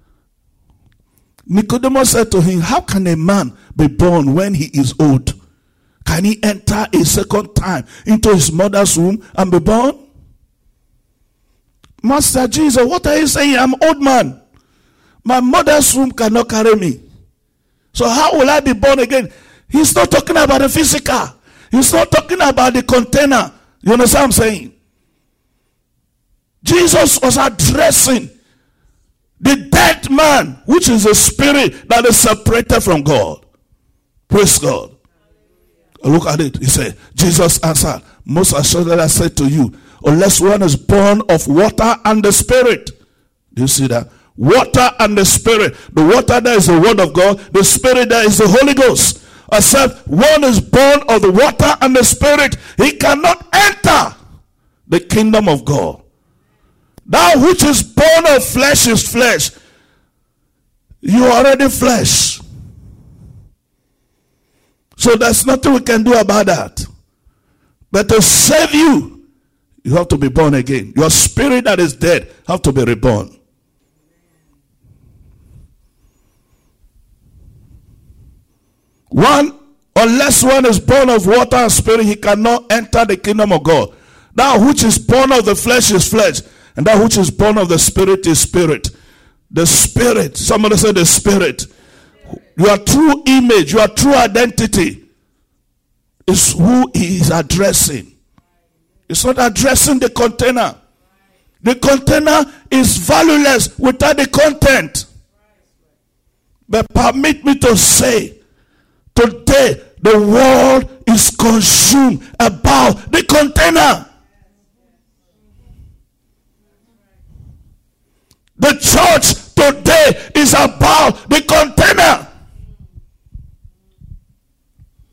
Nicodemus said to him, How can a man be born when he is old? Can he enter a second time into his mother's womb and be born? Master Jesus, what are you saying? I'm old man. My mother's womb cannot carry me. So how will I be born again? He's not talking about the physical. He's not talking about the container. You understand what I'm saying? Jesus was addressing the dead man, which is a spirit that is separated from God. Praise God. Look at it. He said, Jesus answered, Most assuredly I said to you, unless one is born of water and the spirit. Do you see that? Water and the spirit. The water there is the word of God. The spirit there is the Holy Ghost. Except one is born of the water and the spirit, he cannot enter the kingdom of God. That which is born of flesh is flesh. You are already flesh. So there's nothing we can do about that. But to save you, you have to be born again. Your spirit that is dead have to be reborn. One, unless one is born of water and spirit, he cannot enter the kingdom of God. That which is born of the flesh is flesh. And that which is born of the Spirit is Spirit. The Spirit, somebody said the Spirit. Your true image, your true identity is who he is addressing. It's not addressing the container. The container is valueless without the content. But permit me to say, today the world is consumed about the container. The church today is about the container.